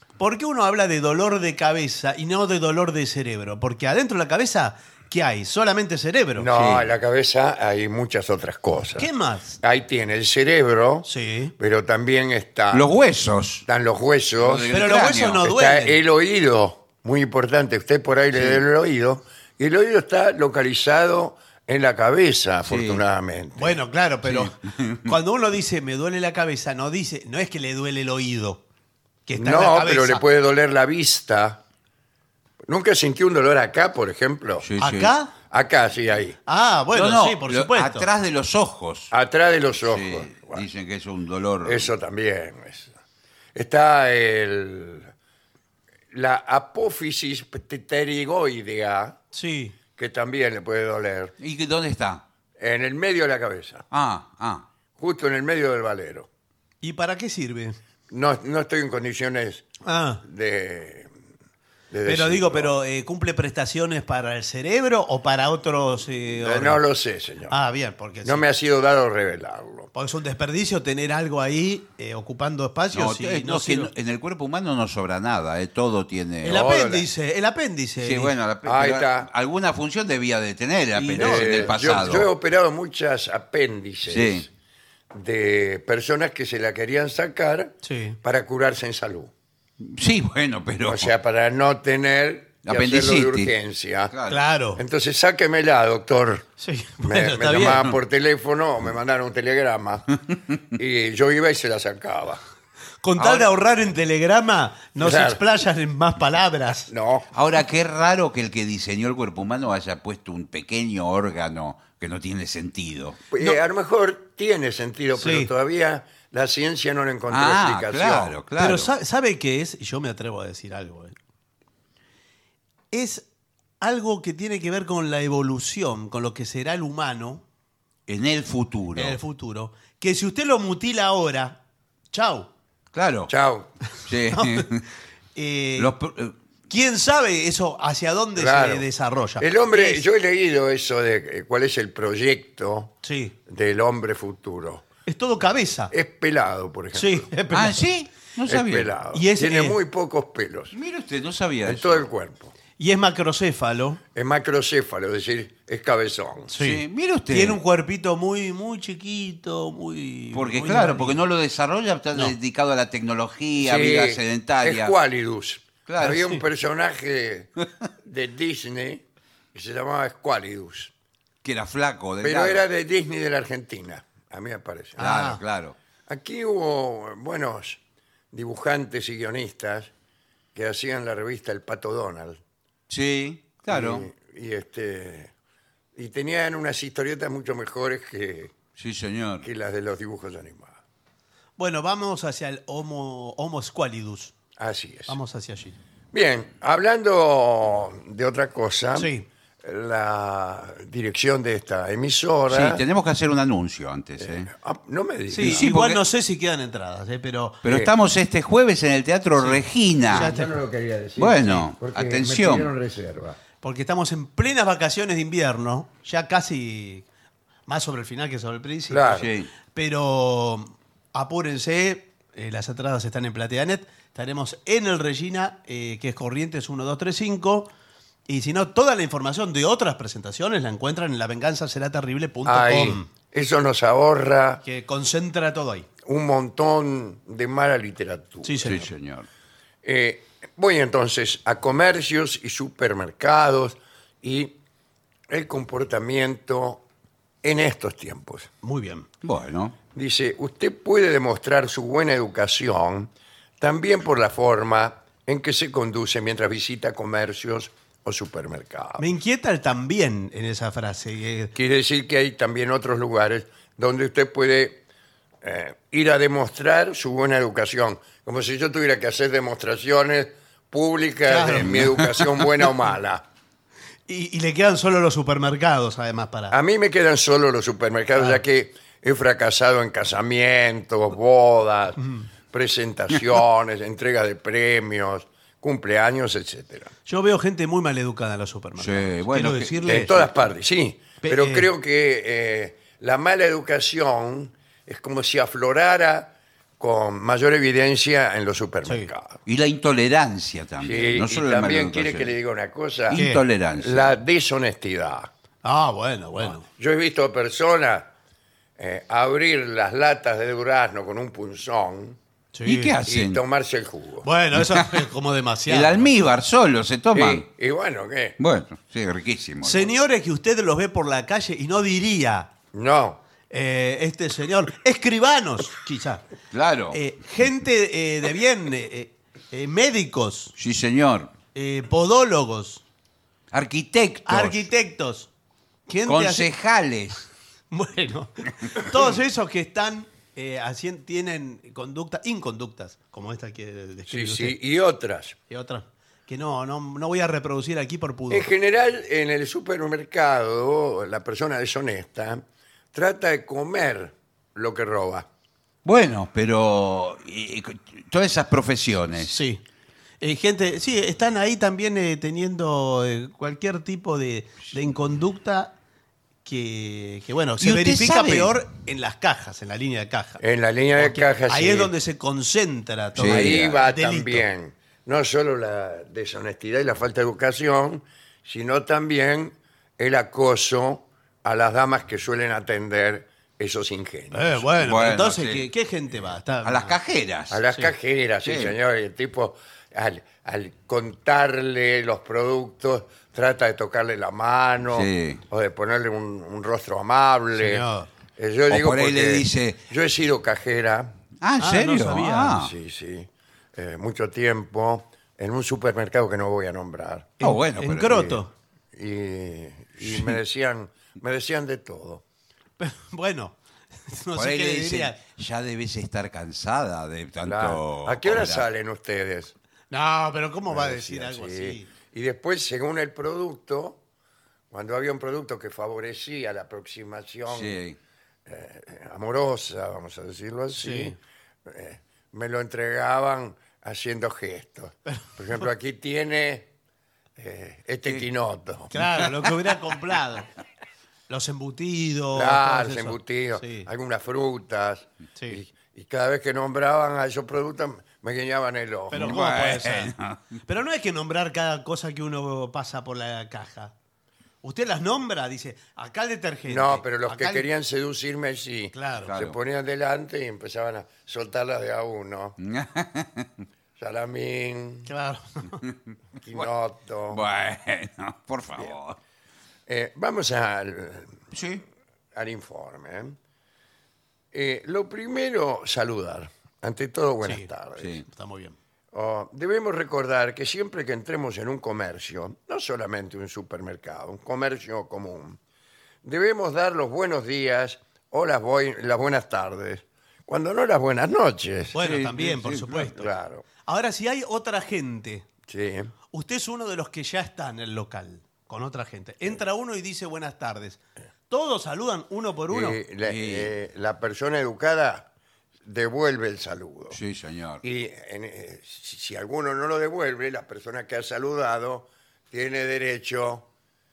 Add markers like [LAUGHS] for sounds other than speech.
¿Por qué uno habla de dolor de cabeza y no de dolor de cerebro? Porque adentro de la cabeza, ¿qué hay? Solamente cerebro. No, Sí. en la cabeza hay muchas otras cosas. ¿Qué más? Ahí tiene el cerebro, Sí. pero también está, Los huesos. están los huesos. Lo de- Pero el los cráneo. huesos no Está duelen. el oído, muy importante. Usted por ahí le da el oído. Y el oído está localizado en la cabeza, afortunadamente. Bueno, claro, pero [LAUGHS] cuando uno dice me duele la cabeza, no dice, no es que le duele el oído. Que está en la no, cabeza. pero le puede doler la vista. ¿Nunca sintió un dolor acá, por ejemplo? Sí, sí. ¿Acá? Acá, sí, ahí. Ah, bueno, No, no, sí, por lo- supuesto. Atrás de los ojos. Atrás de Ah, los ojos. Sí, Bueno, Dicen que es un dolor. eso también. es. Está el, la apófisis pterigoidea, Sí. que también le puede doler, ¿Y qué- dónde está? en el medio de la cabeza, Ah, ah. justo en el medio del valero. ¿Y para qué sirve? No, no estoy en condiciones Ah. de. de Pero decirlo. digo, pero eh, ¿cumple prestaciones para el cerebro o para otros eh, Eh, No órganos? lo sé, señor. Ah, bien, porque no sí. me ha sido dado revelarlo. Porque es un desperdicio tener algo ahí eh, ocupando espacio. No, si eh, no no, que sirve. no- en el cuerpo humano no sobra nada, eh, todo tiene. el No, apéndice, el apéndice. Sí, bueno, la- Ahí pero está. alguna función debía de tener el Y apéndice no, en Eh, el yo- pasado. Yo, he operado muchas apéndices Sí. de personas que se la querían sacar Sí. para curarse en salud. Sí, bueno, pero. O sea, para no tener que hacerlo de Apendicitis. urgencia. Claro. Claro. Entonces, sáquemela, doctor. Sí, Em, Me, [LAUGHS] bueno, me está bien. llamaban por teléfono o me mandaron un telegrama. y yo iba y se la sacaba. Con tal de ahorrar en telegrama, no Claro. se explayan en más palabras. No. Ahora, qué raro que el que diseñó el cuerpo humano haya puesto un pequeño órgano que no tiene sentido. Eh, a lo mejor tiene sentido, Sí. pero todavía la ciencia no le encontró Ah, explicación. claro, claro. Pero sa- ¿sabe, qué es? Y yo me atrevo a decir algo. eh. Es algo que tiene que ver con la evolución, con lo que será el humano En el futuro. en el futuro, que si usted lo mutila ahora, chau. Claro. Chao. Sí. [LAUGHS] Eh, Los pr- eh, ¿Quién sabe eso hacia dónde Claro. se desarrolla? El hombre, Es- yo he leído eso de eh, cuál es el proyecto Sí, del hombre futuro. es todo cabeza. Es pelado, por ejemplo. Sí, [LAUGHS] es verdad. ah, sí. No es sabía. pelado. Y es, Tiene eh, muy pocos pelos Mire usted, no sabía en eso. todo el cuerpo. Y es macrocéfalo. Es macrocéfalo, es decir, es cabezón. Sí. mire usted. Tiene un cuerpito muy, muy chiquito, muy. Porque muy claro, bonito. porque no lo desarrolla, está No. dedicado a la tecnología, Sí, vida sedentaria. Es Squalidus. Claro, Había sí. un [LAUGHS] personaje de Disney que se llamaba Squalidus. que era flaco, Pero delgado. era de Disney de la Argentina, a mí me parece. Claro, Ah. claro. Aquí hubo buenos dibujantes y guionistas que hacían la revista El Pato Donald. Sí, claro. Y, y, este y tenían unas historietas mucho mejores que, Sí, señor. que las de los dibujos animados. Bueno, vamos hacia el Homo, homo Squalidus. Así es. Vamos hacia allí. Bien, hablando de otra cosa, Sí. la dirección de esta emisora. Sí, tenemos que hacer un anuncio antes. ¿eh? Ah, no me digas. Sí, sí, igual porque- no sé si quedan entradas, eh, pero. Pero estamos este jueves en el Teatro Ya Regina. está. lo quería decir. Bueno, porque atención. pidieron reserva. Porque estamos en plenas vacaciones de invierno, ya casi más sobre el final que sobre el principio. Claro. Sí. Pero apúrense, eh, las entradas están en Plateanet. Estaremos en el Regina, eh, que es Corrientes 1235. Y si no, toda la información de otras presentaciones la encuentran en lavenganzaseraterrible.com, Ahí. Eso nos ahorra que concentra todo ahí. un montón de mala literatura. Sí, señor. Sí, señor. Eh, voy entonces a comercios y supermercados y el comportamiento en estos tiempos. Muy bien. Bueno, Dice, usted puede demostrar su buena educación también por la forma en que se conduce mientras visita comercios o Ah. supermercados. Me inquieta el también en esa frase. eh, Quiere decir que hay también otros lugares donde usted puede eh, ir a demostrar su buena educación. Como si yo tuviera que hacer demostraciones públicas de Claro. mi educación buena o mala. Y, y le quedan solo los supermercados, además, para. Ah. A mí me quedan solo los supermercados, Ah. ya que he fracasado en casamientos, bodas, presentaciones, entregas de premios, cumpleaños, etcétera. Yo veo gente muy maleducada en los supermercados. Sí, bueno, Quiero que- decirle. De todas partes, sí. Pe- Pero eh. creo que eh, la mala educación es como si aflorara con mayor evidencia en los supermercados. y la intolerancia también. Sí, no y solo la también quiere maleducación. que le diga una cosa, ¿Qué? Intolerancia. la deshonestidad. Ah, bueno, bueno. Yo he visto personas eh, abrir las latas de durazno con un punzón Ah, Sí. ¿Y qué y hacen? tomarse el jugo. Bueno, [LAUGHS] eso es como demasiado. El almíbar solo se toman. Sí, y bueno, ¿qué? Bueno, sí, riquísimo. Señores que usted los ve por la calle y no diría, No. eh, este señor, escribanos, quizás. Claro. Eh, gente eh, de bien, eh, eh, eh, médicos, Sí, señor. eh, podólogos, Arquitectos. arquitectos, gente así- concejales. [LAUGHS] Bueno, todos esos que están eh, haciendo- tienen conductas, inconductas, como esta que describe Sí, usted. sí, y otras. Y otras que no, no, no voy a reproducir aquí por pudor. En general, en el supermercado, la persona deshonesta trata de comer lo que roba. Bueno, pero y- y todas esas profesiones. Sí. Eh, gente, sí, están ahí también eh, teniendo eh, cualquier tipo de, de inconducta que, que, bueno, se usted verifica sabe? peor en las cajas, en la línea de caja. En la línea de cajas. ahí sí. es donde se concentra todo. Sí, ah, el Ahí va delito. también. No solo la deshonestidad y la falta de educación, sino también el acoso a las damas que suelen atender esos ingenios. Eh, bueno, Bueno, pero entonces, sí. ¿qué, qué gente va? Está- A las cajeras. A las cajeras, sí, Sí. señor. Y el tipo, al, al contarle los productos, trata de tocarle la mano Sí. o de ponerle un, un rostro amable. Señor. Eh, Yo O digo por ahí le porque dice- Yo he sido cajera, Ah, ¿en Ah, no serio? sabía. Ah. sí, sí, eh, mucho tiempo, en un supermercado que no voy a nombrar. En, Ah, bueno, en pero- Croto. [LAUGHS] Y, y me decían, me decían de todo. Bueno, [LAUGHS] no Por sé ahí qué le le dicen, diría. ya debes estar cansada de tanto... Claro. ¿A qué hora cobrar". salen ustedes? No, pero ¿cómo va a Me decir decían, algo sí. así? Y después, según el producto, cuando había un producto que favorecía la aproximación Sí. amorosa, vamos a decirlo así, Sí. eh, me lo entregaban haciendo gestos. Por ejemplo, aquí tiene eh, este quinoto. Claro, lo que hubiera [LAUGHS] comprado. Los embutidos. Claro, todos los esos. embutidos, Sí. algunas frutas. Sí. Y, y cada vez que nombraban a esos productos, me guiñaban el ojo. Pero ¿cómo Bueno. puede ser? Pero no hay que nombrar cada cosa que uno pasa por la caja. Usted las nombra, dice, acá el detergente. no, pero los acá que el- querían seducirme, sí. Claro. Se Claro. ponían delante y empezaban a soltarlas de a [LAUGHS] uno. Salamín, Claro. [LAUGHS] quinoto. Bueno, [LAUGHS] por favor. Eh, vamos al, Sí. al informe. ¿eh? Eh, lo primero, saludar. Ante todo, buenas Sí, tardes. Sí. Está muy bien. Oh, debemos recordar que siempre que entremos en un comercio, no solamente un supermercado, un comercio común, debemos dar los buenos días o las, boi- las buenas tardes, cuando no las buenas noches. Bueno, Sí, también, sí, por sí, supuesto. Claro, Ahora, si hay otra gente, sí. usted es uno de los que ya está en el local, con otra gente. Entra uno y dice buenas tardes. Todos saludan uno por uno. Y la, Sí. eh, la persona educada devuelve el saludo. Sí, señor. Y en, eh, si, si alguno no lo devuelve, la persona que ha saludado tiene derecho